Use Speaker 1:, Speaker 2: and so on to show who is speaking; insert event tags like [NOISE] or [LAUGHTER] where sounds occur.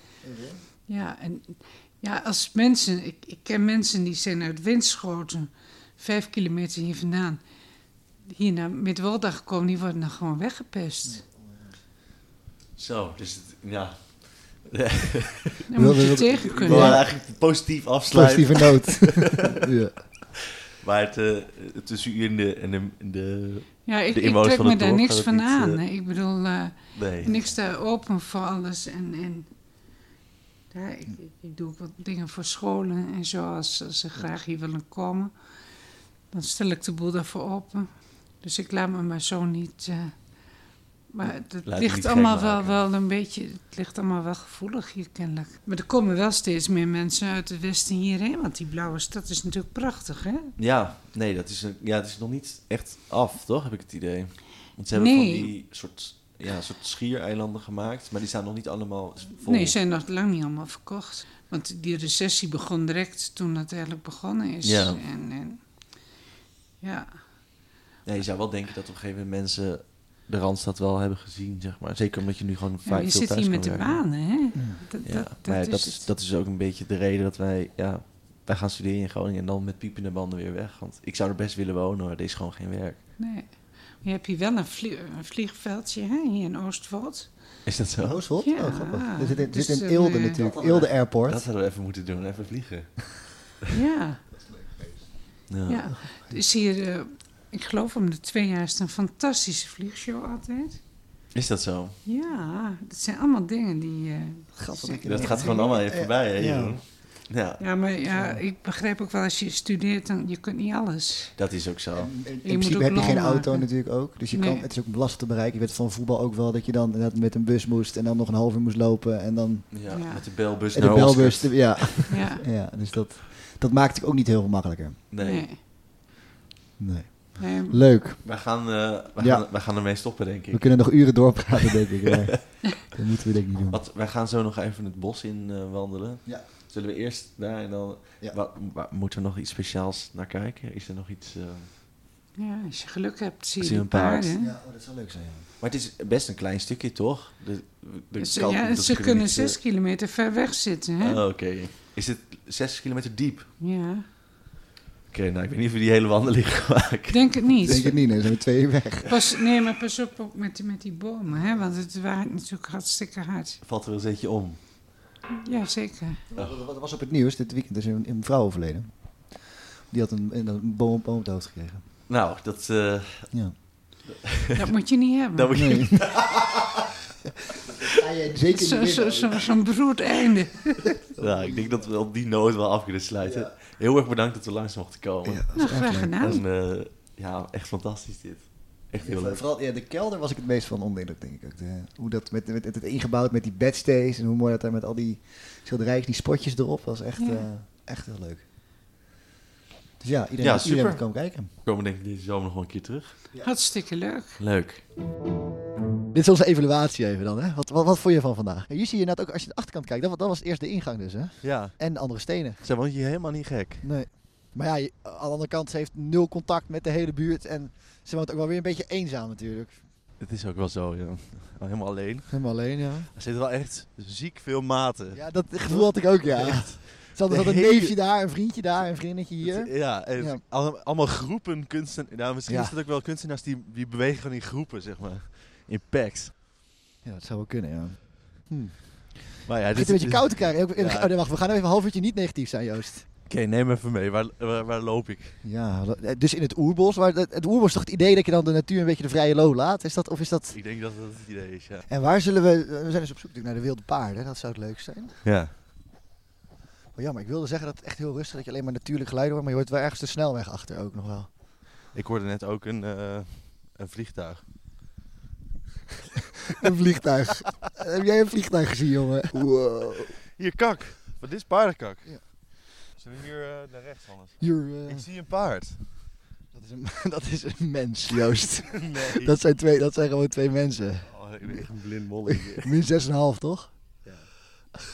Speaker 1: ja, en ja, als mensen, ik, ik ken mensen die zijn uit Winschoten, vijf kilometer hier vandaan, hier naar Midwolda gekomen, die worden dan gewoon weggepest.
Speaker 2: Zo, dus het, ja.
Speaker 1: Daar moet je tegen kunnen.
Speaker 2: [LAUGHS] We willen eigenlijk positief afsluiten.
Speaker 3: Positieve noot. [LAUGHS] ja.
Speaker 2: Maar het, eh, tussen u en de, en de, en de,
Speaker 1: Ja, ik,
Speaker 2: de
Speaker 1: ik
Speaker 2: inwoners
Speaker 1: trek
Speaker 2: van
Speaker 1: me
Speaker 2: het
Speaker 1: daar
Speaker 2: dorp
Speaker 1: niks
Speaker 2: gaat
Speaker 1: van
Speaker 2: het niet,
Speaker 1: aan.
Speaker 2: eh,
Speaker 1: hè. ik bedoel, eh,
Speaker 2: nee.
Speaker 1: niks daar open voor alles. En, en ja, ik, ik- ik doe ook wat dingen voor scholen en zo. Als, als ze graag hier willen komen, dan stel ik de boel daarvoor open. Dus ik laat me maar zo niet. eh, maar het, het
Speaker 2: Laat je niet
Speaker 1: ligt
Speaker 2: gek
Speaker 1: allemaal wel,
Speaker 2: maken.
Speaker 1: wel een beetje. Het ligt allemaal wel gevoelig hier kennelijk. Maar er komen wel steeds meer mensen uit het westen hierheen. Want die blauwe stad is natuurlijk prachtig, hè?
Speaker 2: Ja, nee, dat is, een, ja, het is nog niet echt af, toch? Heb ik het idee. Want ze hebben
Speaker 1: Nee.
Speaker 2: van die soort, ja, soort schiereilanden gemaakt, maar die staan nog niet allemaal vol.
Speaker 1: Nee, zijn nog lang niet allemaal verkocht. Want die recessie begon direct toen het eigenlijk begonnen is.
Speaker 2: Ja.
Speaker 1: En, en, ja.
Speaker 2: Ja, je zou wel denken dat op een gegeven moment mensen de Randstad wel hebben gezien, zeg maar. Zeker omdat je nu gewoon
Speaker 1: ja
Speaker 2: vaak
Speaker 1: je
Speaker 2: veel
Speaker 1: zit
Speaker 2: thuis
Speaker 1: hier
Speaker 2: kan
Speaker 1: met de
Speaker 2: werken.
Speaker 1: banen, hè? Dat,
Speaker 2: Ja,
Speaker 1: dat,
Speaker 2: maar ja,
Speaker 1: dat is het.
Speaker 2: dat is ook een beetje de reden dat wij, ja, wij gaan studeren in Groningen en dan met piepende banden weer weg. Want ik zou er best willen wonen, maar er is gewoon geen werk.
Speaker 1: Nee. Je hebt hier wel een, vlie- een vliegveldje, hè? Hier in
Speaker 2: [LAUGHS]
Speaker 1: Oostwold.
Speaker 2: Is dat zo?
Speaker 3: Oostwold?
Speaker 1: Ja.
Speaker 3: Oh, grappig. Er zit in,
Speaker 1: Dus,
Speaker 3: zit in
Speaker 1: eh,
Speaker 3: Eelde natuurlijk.
Speaker 1: dat-
Speaker 3: Eelde Airport.
Speaker 2: Dat zouden we even moeten doen, even vliegen.
Speaker 1: Ja.
Speaker 2: Ja.
Speaker 1: Ja, dus hier, eh, ik geloof om de twee jaar is het een fantastische vliegshow altijd.
Speaker 2: Is dat zo?
Speaker 1: Ja, dat zijn allemaal dingen die... eh
Speaker 3: Grappig.
Speaker 2: Dat gaat gewoon allemaal even voorbij, hè,
Speaker 3: Ja.
Speaker 2: Jeroen? Ja,
Speaker 1: Ja, maar ja, ik begrijp ook wel als je studeert, dan je kunt niet alles.
Speaker 2: dat is ook zo.
Speaker 3: In
Speaker 1: moet ook
Speaker 3: principe heb je geen
Speaker 1: lang
Speaker 3: auto
Speaker 1: maken.
Speaker 3: natuurlijk ook. Dus je
Speaker 1: Nee.
Speaker 3: kan, het is ook lastig te bereiken. Je weet van voetbal ook wel dat je dan inderdaad met een bus moest. En dan nog een half uur moest lopen. En dan
Speaker 2: Ja, met de belbus
Speaker 3: en de
Speaker 2: naar
Speaker 3: belbus.
Speaker 2: Oscar.
Speaker 3: te- ja. [LAUGHS]
Speaker 1: Ja.
Speaker 3: Ja. dus dat, dat maakt het ook niet heel veel makkelijker.
Speaker 2: Nee.
Speaker 3: Nee.
Speaker 1: Nee.
Speaker 3: Leuk.
Speaker 2: Wij gaan, eh wij
Speaker 3: Ja.
Speaker 2: gaan, wij gaan ermee stoppen, denk ik.
Speaker 3: We kunnen nog uren doorpraten, denk ik. maar dat moeten we denk ik niet doen.
Speaker 2: Wat, wij gaan zo nog even het bos in eh, wandelen.
Speaker 3: Ja.
Speaker 2: Zullen we eerst daar en dan... Wat, wa- moeten we nog iets speciaals naar kijken? Is er nog iets... eh,
Speaker 1: Ja, als je geluk hebt, zie je
Speaker 2: Zie je
Speaker 1: die
Speaker 2: een paard.
Speaker 1: paarden.
Speaker 3: Ja, oh, dat zou leuk zijn.
Speaker 2: Maar het is best een klein stukje, toch? De, de
Speaker 1: Ze,
Speaker 2: kant-
Speaker 1: ja,
Speaker 2: dat
Speaker 1: ze kunnen
Speaker 2: niet, eh,
Speaker 1: zes kilometer ver weg zitten. Hè?
Speaker 2: Oh, Oké. Is het zes kilometer diep? Oké,
Speaker 1: Ja.
Speaker 2: nou, ik weet niet of we die hele wandeling [LAUGHS] gaan maken.
Speaker 1: Denk het niet.
Speaker 3: Denk het niet, nee, zijn we twee weg.
Speaker 1: Pas, nee, maar pas op ook met, die- met die bomen, hè? want het waait natuurlijk hartstikke hard.
Speaker 2: Valt er een zetje om.
Speaker 1: Ja, zeker.
Speaker 3: Wat was op het nieuws dit weekend? Er is een, een vrouw overleden. Die had een, een, een boom op boom op het hoofd gekregen.
Speaker 2: Nou, dat... eh,
Speaker 3: Ja.
Speaker 1: Dat moet je niet hebben.
Speaker 2: [LAUGHS] Dat moet je
Speaker 1: [LAUGHS]
Speaker 3: Nee.
Speaker 2: niet.
Speaker 3: Ga je zeker niet
Speaker 1: Zo'n
Speaker 3: winnen,
Speaker 1: zo,
Speaker 3: hoor.
Speaker 1: zo, zo'n beroerd einde.
Speaker 2: nou, ik denk dat we op die noot wel af kunnen sluiten. Heel erg bedankt dat we langs mochten komen. Ja,
Speaker 1: Nou, graag gedaan.
Speaker 2: En, eh, ja, echt fantastisch dit. Echt heel
Speaker 3: Ja,
Speaker 2: leuk.
Speaker 3: vooral ja, de kelder was ik het meest van onder de indruk, denk ik. Ook de, hoe dat met, met, het ingebouwd met die bedstays en hoe mooi dat daar met al die schilderijtjes, die spotjes erop, was echt,
Speaker 1: Ja.
Speaker 3: eh, echt heel leuk. Dus ja, iedereen,
Speaker 2: Ja,
Speaker 3: iedereen
Speaker 2: super.
Speaker 3: moet komen kijken.
Speaker 2: We komen denk ik deze zomer nog wel een keer terug.
Speaker 1: Hartstikke leuk.
Speaker 2: Leuk.
Speaker 3: Dit is onze evaluatie even dan, hè? Wat, wat, wat vond je van vandaag? Hier zie je net ook, als je de achterkant kijkt, dat, dat was eerst de ingang dus, hè?
Speaker 2: Ja.
Speaker 3: En andere stenen.
Speaker 2: Zij woont hier helemaal niet gek.
Speaker 3: Nee. Maar ja, je- aan de andere kant, ze heeft nul contact met de hele buurt en ze woont ook wel weer een beetje eenzaam natuurlijk.
Speaker 2: Het is ook wel zo, ja. Helemaal alleen.
Speaker 3: Helemaal alleen, ja.
Speaker 2: Er zitten wel echt ziek veel maten.
Speaker 3: Ja, dat gevoel had ik ook, ja.
Speaker 2: Echt.
Speaker 3: Ze hadden
Speaker 2: De
Speaker 3: had een
Speaker 2: hele-
Speaker 3: neefje daar, een vriendje daar, een vriendinnetje hier.
Speaker 2: Ja, en
Speaker 3: Ja.
Speaker 2: al- allemaal groepen kunstenaars. Nou, misschien
Speaker 3: Ja.
Speaker 2: is dat ook wel kunstenaars die, die bewegen gewoon in groepen, zeg maar. In packs.
Speaker 3: Ja, dat zou wel kunnen, ja. Hm.
Speaker 2: Maar ja,
Speaker 3: Het
Speaker 2: dit
Speaker 3: zit een beetje
Speaker 2: dit-
Speaker 3: koud te krijgen. Ook-
Speaker 2: Ja.
Speaker 3: oh, nee, wacht, we gaan even een half uurtje niet negatief zijn, Joost.
Speaker 2: Oké, neem even mee. Waar, waar, waar loop ik?
Speaker 3: Ja, dus in het oerbos. Waar, het het oerbos is toch het idee dat je dan de natuur een beetje de vrije loop laat? Is dat, of is dat...
Speaker 2: Ik denk dat dat het idee is, ja.
Speaker 3: En waar zullen we... We zijn dus op zoek natuurlijk naar de wilde paarden. Dat zou het leukst zijn.
Speaker 2: Ja.
Speaker 3: Oh, ja, maar ik wilde zeggen dat het echt heel rustig dat je alleen maar natuurlijk geluiden hoort. Maar je hoort wel ergens de snelweg achter ook nog wel.
Speaker 2: Ik hoorde net ook een, eh, een vliegtuig.
Speaker 3: [LAUGHS] Een vliegtuig. [LAUGHS] Heb jij een vliegtuig gezien, jongen? [LAUGHS] Wow.
Speaker 2: Hier, kak. Wat is paardenkak? Zullen we hier eh, naar rechts, anders?
Speaker 3: Hier, eh,
Speaker 2: Ik zie een paard.
Speaker 3: Dat is een, [LAUGHS] dat is een mens, [LAUGHS] Joost.
Speaker 2: [LAUGHS] Nee.
Speaker 3: Dat, zijn twee, dat zijn gewoon twee mensen.
Speaker 2: Oh, ik ben echt een blind
Speaker 3: [LAUGHS]
Speaker 2: molling.
Speaker 3: Min 6,5, [LAUGHS] toch?